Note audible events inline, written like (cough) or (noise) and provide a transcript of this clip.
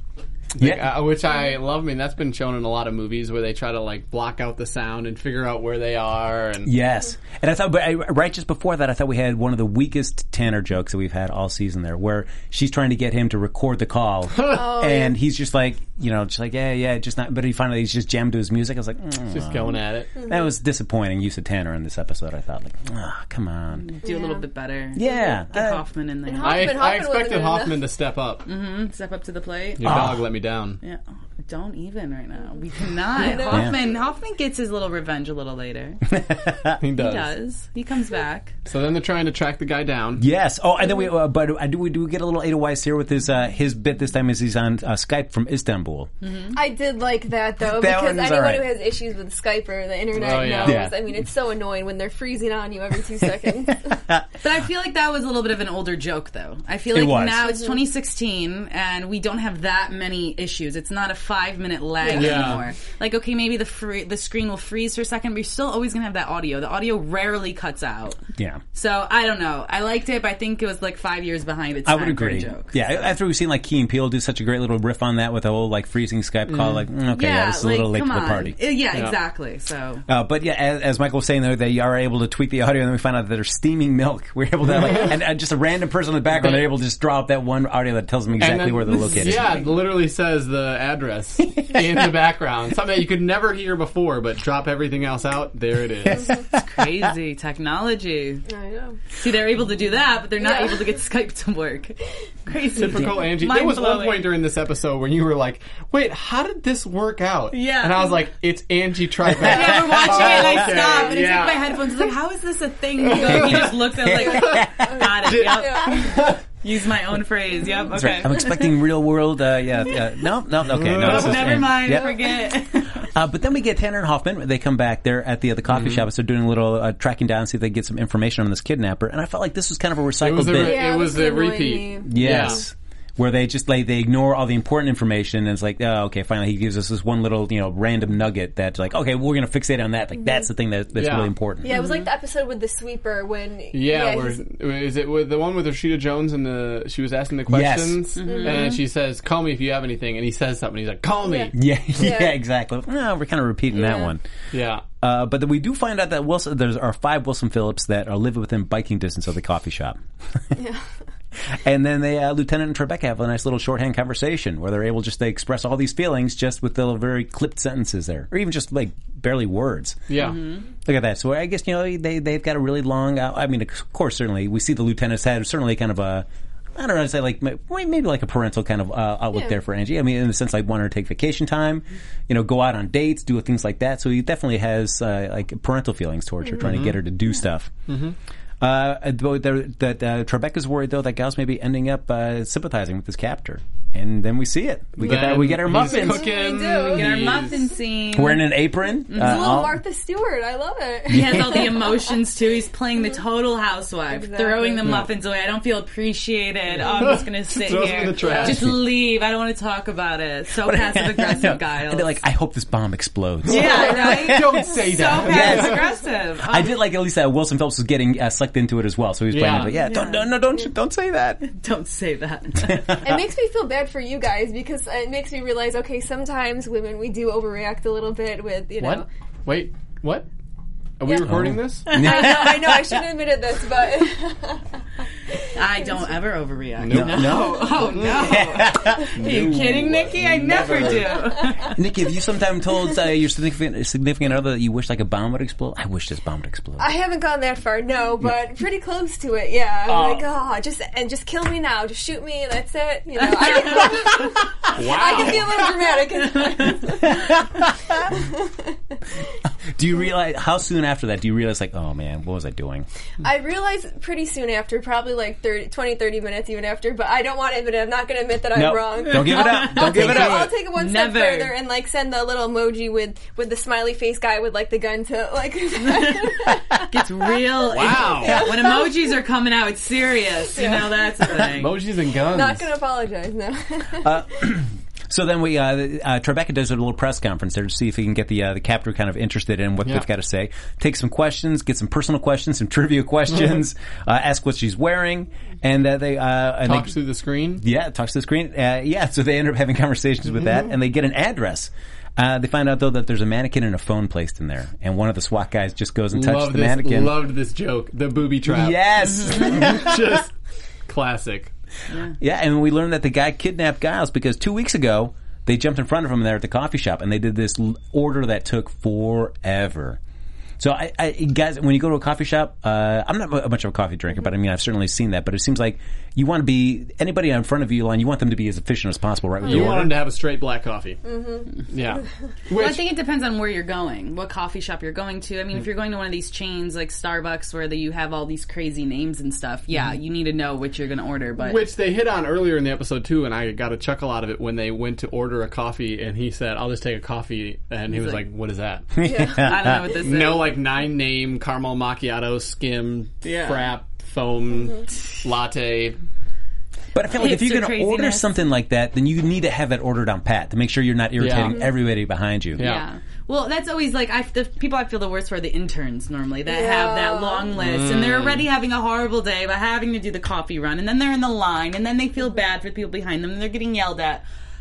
Yeah. Uh, which I love. I mean, that's been shown in a lot of movies where they try to like block out the sound and figure out where they are. And Yes, and I thought, but I, right just before that, I thought we had one of the weakest Tanner jokes that we've had all season. There, where she's trying to get him to record the (laughs) call, Oh, and he's just like, you know, just like, yeah, yeah, just not. But he finally he's just jammed to his music. I was like, mm. just going at it. That was disappointing use of Tanner in this episode. I thought, like, ah, come on. Do a little bit better. Yeah. Get Uh, (laughs) Hoffman in there. I, Hoffman- I Hoffman wasn't expected good enough. Hoffman to step up. Step up to the plate. Your Ah. dog let me down. Yeah. Oh, Don't even right now. We cannot. Hoffman. Hoffman gets his little revenge a little later. He He does. does. He comes back. So then they're trying to track the guy down. Yes. Oh, and then we, uh, but I do we do get a little Ada Weiss here with his uh, his bit this time is he's on uh, Skype from Istanbul. I did like that That though, because one's anyone alright. who has issues with Skype or the internet Oh, yeah. knows. Yeah. I mean, it's so annoying when they're freezing on you (laughs) every two seconds. (laughs) But I feel like that was a little bit of an older joke, though. I feel like was. now it's 2016, and we don't have that many issues. It's not a five minute lag Yeah. anymore. Like, okay, maybe the free, the screen will freeze for a second, but you're still always gonna have that audio. The audio rarely cuts out. Yeah. So I don't know. I liked it, but I think it was like five years behind its I time would for a agree. joke. Yeah, after we've seen like Key and Peele do such a great little riff on that with the whole like freezing Skype call, like mm, okay, yeah, this is a little late come to the on. party. Uh, Yeah, exactly. So Uh, but yeah, as, as Michael was saying though, they are able to tweak the audio, and then we find out that they're steaming milk. We're able to have, like, and uh, just a random person in the background, they're able to just draw up that one audio that tells them And exactly then- where they're located. Yeah, it literally says the (laughs) address in the background. Something that you could never hear before, but drop everything else out. There it is. it's crazy (laughs) technology. I know. See, they're able to do that, but they're not Yeah. able to get Skype to work. (laughs) Crazy. Typical Angie. There was one Mind-blowing. point during this episode when you were like, "Wait, how did this work out?" Yeah. and I was like, "It's Angie (laughs) Tribeca." Yeah, we're watching it and I Okay, stop and yeah. I take my headphones. It's like, how is this a thing? You go, he just looks (laughs) at it like, got it. Yep. Use my own phrase. Yep. That's Okay. right. I'm expecting real world. Uh, yeah, yeah. No, no. Okay. No, Oh, this is- Never mind. Yep. (laughs) Forget. Uh, but then we get Tanner and Hoffman. They come back. They're at the other coffee Mm-hmm. shop. So they're doing a little uh, tracking down, see if they can get some information on this kidnapper. And I felt like this was kind of a It recycled was a, bit. Yeah, it this was is a annoying repeat. me. Yes. Where they just like they ignore all the important information and it's like, oh, okay, finally he gives us this one little, you know, random nugget that's like, okay, we're gonna fixate on that. Like that's the thing that, that's Mm-hmm. Yeah. really important. Yeah, it was like the episode with the sweeper when Yeah, where, he's- is it with the one with Rashida Jones and the she was asking the questions Mm-hmm. and she says, "Call me if you have anything," and he says something. He's like, "Call me." Yeah. (laughs) Yeah, yeah, exactly. No, we're kind of repeating that Yeah. one. Uh, but then we do find out that Wilson, there's are five Wilson Phillips that are living within biking distance of the coffee shop. (laughs) and then they, uh, Lieutenant and Trebek have a nice little shorthand conversation where they're able just to express all these feelings just with little very clipped sentences there, or even just like barely words. Yeah. Look at that. So I guess you know they they've got a really long. Uh, I mean, of course, certainly we see the lieutenant's head. Certainly, kind of a. I don't know. I'd say like may- maybe like a parental kind of uh, outlook there for Angie. I mean, in the sense like want her to take vacation time, you know, go out on dates, do things like that. So he definitely has uh, like parental feelings towards her, trying to get her to do stuff. Mm-hmm. Uh, though there- that uh, Trebek is worried though that Gauss may be ending up uh, sympathizing with his captor, and then we see it. We get that. We get our He's muffins. Cooking. We do. Our He's- muffin scene. Wearing an apron. Uh, Little all- Martha Stewart, I love it. he has all the emotions too. He's playing the total housewife, Exactly. throwing the muffins away. I don't feel appreciated. Oh, I'm just gonna sit Throws them here. in the trash. Just leave. I don't want to talk about it. (laughs) So passive aggressive, Giles. And they're like, "Oh." I hope this bomb explodes. yeah, (laughs) right. Don't say So that. passive aggressive. Oh, I did like at least that Wilson Phelps was getting uh, sucked into it as well, so he was playing. Yeah. it, But yeah, don't, no, no, don't, don't say that. Don't say (laughs) that. (laughs) It makes me feel bad for you guys because it makes me realize, okay, sometimes women we do overreact a little bit with you know. What? Wait, what? Are we Yeah. recording this? I know, I know, I shouldn't have admitted this, but (laughs) (laughs) I don't ever overreact. Nope. No. Oh no. (laughs) Are you kidding, Nikki? I never, do. Nikki, have you sometime told uh, your significant significant other that you wish like a bomb would explode? I wish this bomb would explode. I haven't gone that far, no, but pretty close to it, yeah. I'm like, oh, just and just kill me now, just shoot me, that's it. (laughs) You know, I can, I can be a little dramatic. (laughs) and- do you realize how soon after that do you realize like, oh man, what was I doing? I realized pretty soon after, probably like 30, 20, 30 minutes even after, but I don't want to admit it. I'm not going to admit that I'm No, wrong. don't give it up. Don't give I'll it take up. I'll take it one step Never. further and like send the little emoji with with the smiley face guy with like the gun to like. (laughs) It's (laughs) real. Wow. Yeah, when emojis are coming out, it's serious. You know that's the (laughs) (laughs) thing. Emojis and guns. not going to apologize. No. (laughs) So then we, uh, uh, Tribeca does a little press conference there to see if he can get the uh, the captor kind of interested in what Yeah. they've got to say. Take some questions, get some personal questions, some trivia (laughs) questions, uh, ask what she's wearing, and uh, they uh, and Talks they, through the screen. Yeah, talks to the screen. Uh, yeah, so they end up having conversations with Mm-hmm. that, and they get an address. Uh, they find out though that there's a mannequin and a phone placed in there, and one of the SWAT guys just goes and touches Loved the this, Mm-hmm. mannequin. Loved this joke. The booby trap. yes, (laughs) Just classic. yeah, and we learned that the guy kidnapped Giles because two weeks ago they jumped in front of him there at the coffee shop, and they did this l- order that took forever. So, I, I, guys, when you go to a coffee shop, uh, I'm not mu- much of a coffee drinker, but I mean, I've certainly seen that. But it seems like you want to be anybody in front of you line, you want them to be as efficient as possible, right? With You your want order. him to have a straight black coffee. Yeah. Mm-hmm. (laughs) Well, I think it depends on where you're going, what coffee shop you're going to. I mean, if you're going to one of these chains like Starbucks where the, you have all these crazy names and stuff, yeah, Mm-hmm. you need to know what you're going to order. But Which they hit on earlier in the episode too, and I got a chuckle out of it when they went to order a coffee, and he said, "I'll just take a coffee," and he was like, "What is (laughs) that?" I don't know what (laughs) this no, is. like nine name caramel macchiato, skim, Yeah. Mm-hmm. frap, foam, latte. But I feel like if Hipster you're going to order craziness. something like that, then you need to have that order down pat to make sure you're not irritating Yeah. everybody behind you. Yeah. Yeah. Well, that's always like I, the people I feel the worst for are the interns normally that have that long list and they're Mm. already having a horrible day by having to do the coffee run and then they're in the line and then they feel bad for the people behind them and they're getting yelled at. (sighs)